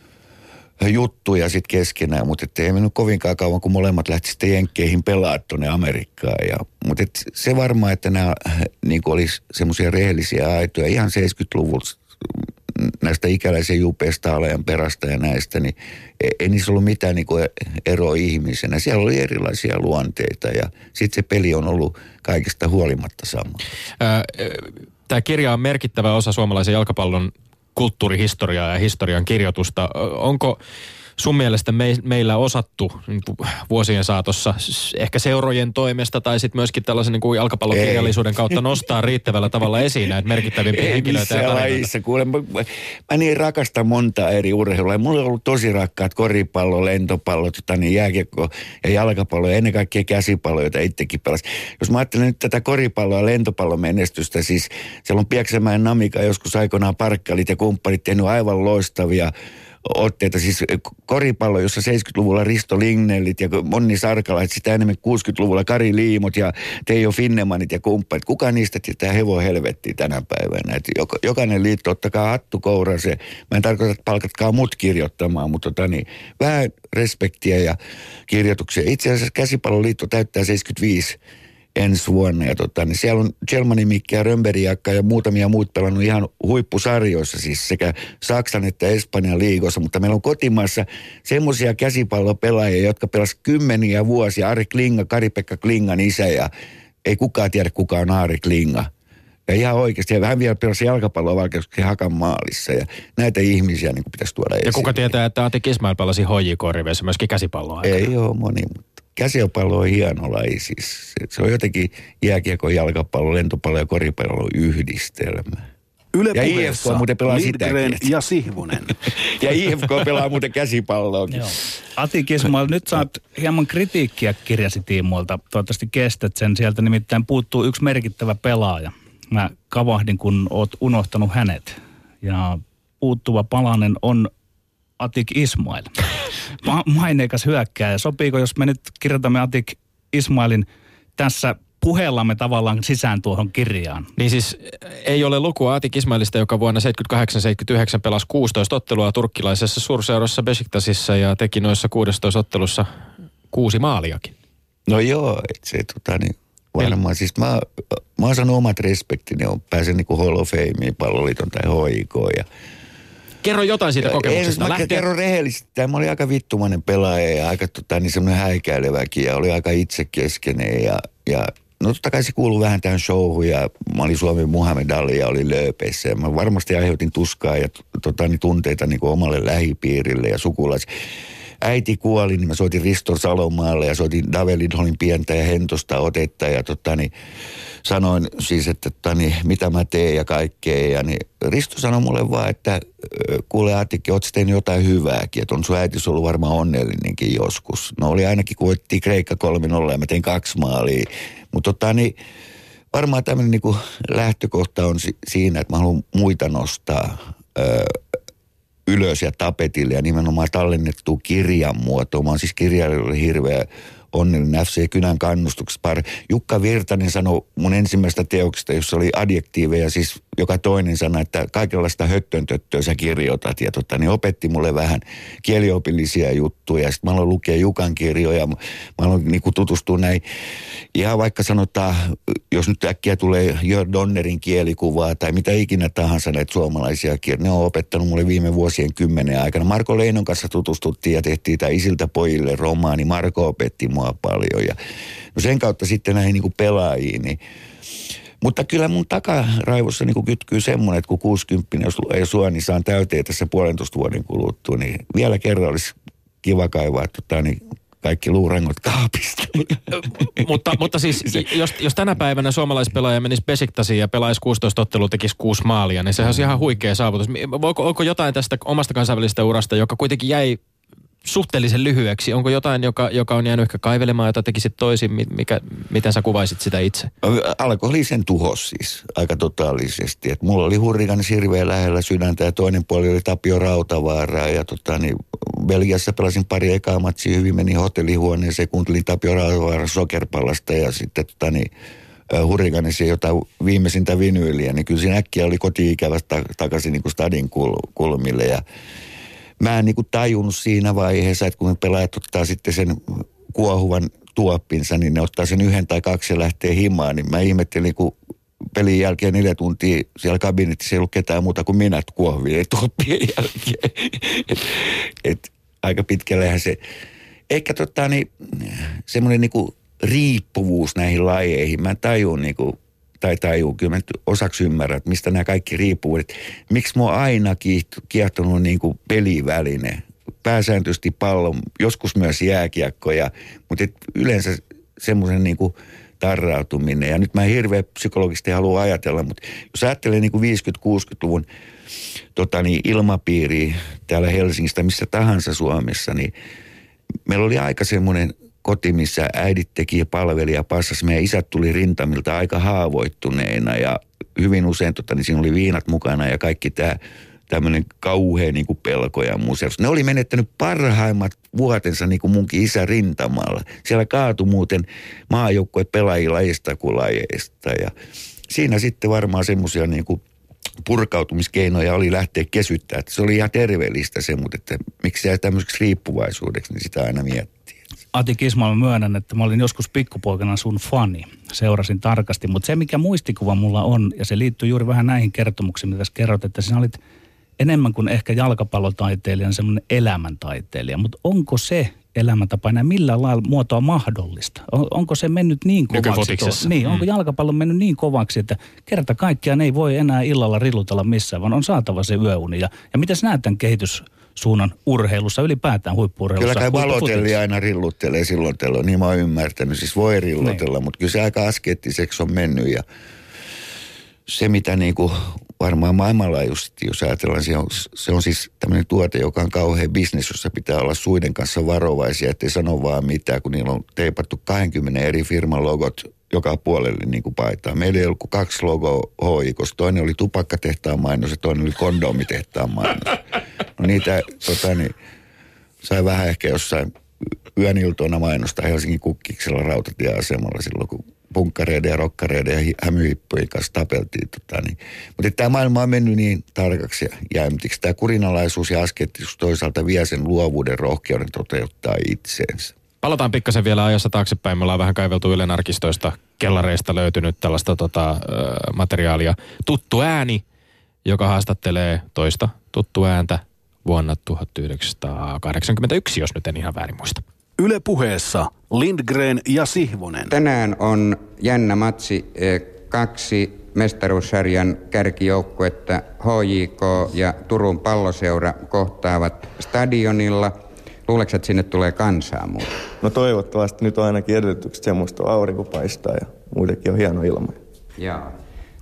juttuja sitten keskenään, mutta ei mennyt kovinkaan kauan, kun molemmat lähti sitten Jenkkeihin pelaa tuonne Amerikkaan. Ja, mutta et se varmaan, että nämä niin olisi semmoisia rehellisiä aitoja ihan 70-luvulta näistä ikäläisen jupeista alajan perästä ja näistä, niin ei, ei niissä ollut mitään niin kuin eroa ihmisenä. Siellä oli erilaisia luonteita ja sitten se peli on ollut kaikista huolimatta sama. Tämä kirja on merkittävä osa suomalaisen jalkapallon kulttuurihistoriaa ja historian kirjoitusta. Onko sun mielestä me, meillä osattu niin vuosien saatossa ehkä seurojen toimesta tai sitten myöskin tällaisen niin kuin jalkapallokirjallisuuden kautta nostaa riittävällä tavalla esiin näitä merkittävimpiä Ei henkilöitä ja lajissa, kuule, mä, mä, niin rakastan monta eri urheilua. Mulla on ollut tosi rakkaat koripallo, lentopallo, tota, niin jääkiekko ja jalkapallo ja ennen kaikkea käsipallo, joita itsekin pelasin. Jos mä ajattelen nyt tätä koripalloa ja lentopallon menestystä, siis siellä on Pieksämäen Namika joskus aikoinaan parkkalit ja kumppanit tehnyt aivan loistavia otteita. Siis koripallo, jossa 70-luvulla Risto Lignellit ja Monni Sarkalaiset, sitä enemmän 60-luvulla Kari Liimot ja Teijo Finnemanit ja kumppanit. Kuka niistä tietää hevo helvettiin tänä päivänä? Et jokainen liitto, ottakaa hattu se. Mä en tarkoita, että palkatkaa mut kirjoittamaan, mutta tota niin, vähän respektiä ja kirjoituksia. Itse asiassa Käsipalloliitto täyttää 75 ensi vuonna. Ja tota, niin siellä on Gelmanin Mikki ja Römberiakka ja muutamia muut pelannut ihan huippusarjoissa, siis sekä Saksan että Espanjan liigossa. Mutta meillä on kotimaassa semmoisia käsipallopelaajia, jotka pelasivat kymmeniä vuosia. Ari Klinga, Kari-Pekka Klingan isä ja ei kukaan tiedä kuka on Ari Klinga. Ja ihan oikeasti. Vähän vielä pelasi jalkapalloa vaikka Hakan maalissa. Ja näitä ihmisiä niin pitäisi tuoda esiin. Ja kuka tietää, että Ati Kismail pelasi HJK-riveissä myöskin käsipalloa Ei ole moni, mutta käsiopallo on hieno laji siis. Se on jotenkin jääkiekko, jalkapallo, lentopallo ja koripallo yhdistelmä. Yle ja IFK muuten pelaa Lindgren sitäkin. ja Sihvonen. ja IFK pelaa muuten käsipalloakin. Ati Kismal, nyt saat hieman kritiikkiä kirjasi tiimoilta. Toivottavasti kestät sen. Sieltä nimittäin puuttuu yksi merkittävä pelaaja. Mä kavahdin, kun oot unohtanut hänet. Ja puuttuva palanen on Atik Ismail. Ma- maineikas hyökkääjä. Sopiiko, jos me nyt kirjoitamme Atik Ismailin tässä puheellamme tavallaan sisään tuohon kirjaan. Niin siis ei ole lukua Atik Ismailista, joka vuonna 78-79 pelasi 16 ottelua turkkilaisessa suurseurassa Besiktasissa ja teki noissa 16 ottelussa kuusi maaliakin. No joo, se tota niin, varmaan. Siis mä, mä oon saanut omat respektini, on pääsen niin kuin Hall of Fameen, palloliiton tai HIK ja Kerro jotain siitä kokemuksesta. Ei, mä kerron rehellisesti. Tämä oli aika vittumainen pelaaja ja aika tota, niin semmoinen häikäileväkin ja oli aika itsekeskeinen ja, ja No totta kai se kuuluu vähän tähän showhun ja mä olin Suomen Muhammed Ali ja oli lööpeissä. Ja mä varmasti aiheutin tuskaa ja tota, niin tunteita niin kuin omalle lähipiirille ja sukulais. Äiti kuoli, niin mä soitin Risto Salomaalle ja soitin Dave Lidholin pientä ja hentosta otetta ja tota, niin, sanoin siis, että, että niin, mitä mä teen ja kaikkea. Ja niin Risto sanoi mulle vaan, että kuule Aatikki, oot tehnyt jotain hyvääkin, että on sun äiti ollut varmaan onnellinenkin joskus. No oli ainakin, kun voittiin Kreikka 3-0 ja mä tein kaksi maalia. Mutta tota, niin, varmaan tämmöinen niin lähtökohta on si- siinä, että mä haluan muita nostaa ö, ylös ja tapetille ja nimenomaan tallennettu kirjan muotoon. Mä oon siis kirjailijoille hirveä onnellinen FC Kynän kannustuksessa. Jukka Virtanen sanoi mun ensimmäistä teoksesta, jossa oli adjektiiveja, siis joka toinen sana, että kaikenlaista höttöntöttöä sä kirjoitat. Ja tota, niin opetti mulle vähän kieliopillisia juttuja. Sitten mä aloin lukea Jukan kirjoja. Mä aloin niin tutustua näin. Ihan vaikka sanotaan, jos nyt äkkiä tulee Jör Donnerin kielikuvaa tai mitä ikinä tahansa näitä suomalaisia kirjoja. Ne on opettanut mulle viime vuosien kymmenen aikana. Marko Leinon kanssa tutustuttiin ja tehtiin tämä Isiltä pojille romaani. Marko opetti mua paljon. Ja, no sen kautta sitten näihin niin pelaajiin, niin Mutta kyllä mun takaraivossa niin kytkyy semmoinen, että kun 60 jos ei sua, niin saan täyteen tässä puolentoista vuoden kuluttua, niin vielä kerran olisi kiva kaivaa tota, niin kaikki luurangot kaapista. mutta, mutta siis, jos, jos tänä päivänä suomalaispelaaja menisi Besiktasiin ja pelaisi 16 ottelua, tekisi kuusi maalia, niin sehän olisi ihan huikea saavutus. Onko, onko jotain tästä omasta kansainvälisestä urasta, joka kuitenkin jäi suhteellisen lyhyeksi. Onko jotain, joka, joka on jäänyt ehkä kaivelemaan, jota tekisit toisin? Mikä, miten sä kuvaisit sitä itse? Alkoholisen tuhos siis aika totaalisesti. Et mulla oli hurrikan sirveä lähellä sydäntä ja toinen puoli oli Tapio Rautavaaraa. Ja tota, niin Belgiassa pelasin pari ekaa matsia, hyvin meni hotellihuoneeseen, kuuntelin Tapio Rautavaaraa Sokerpallasta ja sitten tota, niin, hurrikanissa jotain viimeisintä vinyyliä, niin kyllä siinä äkkiä oli koti-ikävästä takaisin niin kuin stadin kulmille ja mä en niin kuin tajunnut siinä vaiheessa, että kun pelaajat ottaa sitten sen kuohuvan tuoppinsa, niin ne ottaa sen yhden tai kaksi ja lähtee himaan, niin mä ihmettelin, kun pelin jälkeen neljä tuntia siellä kabinetissa ei ollut ketään muuta kuin minä kuohvien tuoppien jälkeen. et, et, aika pitkällehän se, ehkä tota niin, semmoinen niin riippuvuus näihin lajeihin, mä tajun niin kuin tai tajuu, kyllä mä osaksi ymmärrän, että mistä nämä kaikki riippuvuudet. Miksi mua aina kiehtonut niin kuin peliväline, pääsääntöisesti pallon, joskus myös jääkiekkoja, mutta et yleensä semmoisen niin kuin tarrautuminen. Ja nyt mä hirveän psykologisesti haluan ajatella, mutta jos ajattelee niin kuin 50-60-luvun tota niin, ilmapiiriä täällä Helsingistä, missä tahansa Suomessa, niin meillä oli aika semmoinen koti, missä äidit teki ja palveli ja passasi. Meidän isät tuli rintamilta aika haavoittuneina ja hyvin usein tota, niin siinä oli viinat mukana ja kaikki tämä tämmöinen kauhea niin kuin pelko ja museus. Ne oli menettänyt parhaimmat vuotensa niin kuin munkin isä rintamalla. Siellä kaatu muuten maajoukkue pelaajia lajista kuin lajeista ja siinä sitten varmaan semmoisia niin kuin purkautumiskeinoja oli lähteä kesyttää. Että se oli ihan terveellistä se, mutta että miksi se tämmöiseksi riippuvaisuudeksi, niin sitä aina miettii. Ati Kisma, mä myönnän, että mä olin joskus pikkupoikana sun fani. Seurasin tarkasti, mutta se mikä muistikuva mulla on, ja se liittyy juuri vähän näihin kertomuksiin, mitä tässä kerrot, että sinä olit enemmän kuin ehkä jalkapallotaiteilija, niin semmoinen elämäntaiteilija. Mutta onko se elämäntapa enää millään lailla muotoa mahdollista? On, onko se mennyt niin kovaksi? Tuo, niin, onko mm. jalkapallo mennyt niin kovaksi, että kerta kaikkiaan ei voi enää illalla rillutella missään, vaan on saatava se yöuni. Ja, ja miten näet tämän kehitys suunnan urheilussa, ylipäätään huippuurheilussa. Kyllä kai valotelli aina rilluttelee silloin tällöin, niin mä oon ymmärtänyt. Siis voi rillotella, niin. mutta kyllä se aika askeettiseksi on mennyt ja se mitä niin kuin varmaan maailmanlaajuisesti, jos ajatellaan, se on, se on siis tämmöinen tuote, joka on kauhean bisnes, jossa pitää olla suiden kanssa varovaisia, ettei sano vaan mitään, kun niillä on teipattu 20 eri firman logot joka puolelle niin kuin paitaa. Meillä ei ollut kuin kaksi logoa HIKossa. Toinen oli tupakkatehtaan mainos ja toinen oli kondomitehtaan mainos. No niitä tota, niin, sai vähän ehkä jossain yön iltoina mainostaa Helsingin kukkiksella rautatieasemalla silloin, kun punkkareiden ja rokkareiden ja hämyhippujen kanssa tapeltiin. Tota, niin. Mutta tämä maailma on mennyt niin tarkaksi ja jäymtiksi. Tämä kurinalaisuus ja askettisuus toisaalta vie sen luovuuden rohkeuden toteuttaa itseensä. Palataan pikkasen vielä ajassa taaksepäin. Me ollaan vähän kaiveltu Ylen arkistoista, kellareista löytynyt tällaista tota, materiaalia. Tuttu ääni, joka haastattelee toista tuttu ääntä vuonna 1981, jos nyt en ihan väärin muista. Yle puheessa Lindgren ja Sihvonen. Tänään on jännä matsi. Kaksi mestaruussarjan kärkijoukkuetta HJK ja Turun palloseura kohtaavat stadionilla – Luuleeko, että sinne tulee kansaa muuta? No toivottavasti nyt on ainakin edellytykset semmoista aurinko paistaa ja muutenkin on hieno ilma. Joo.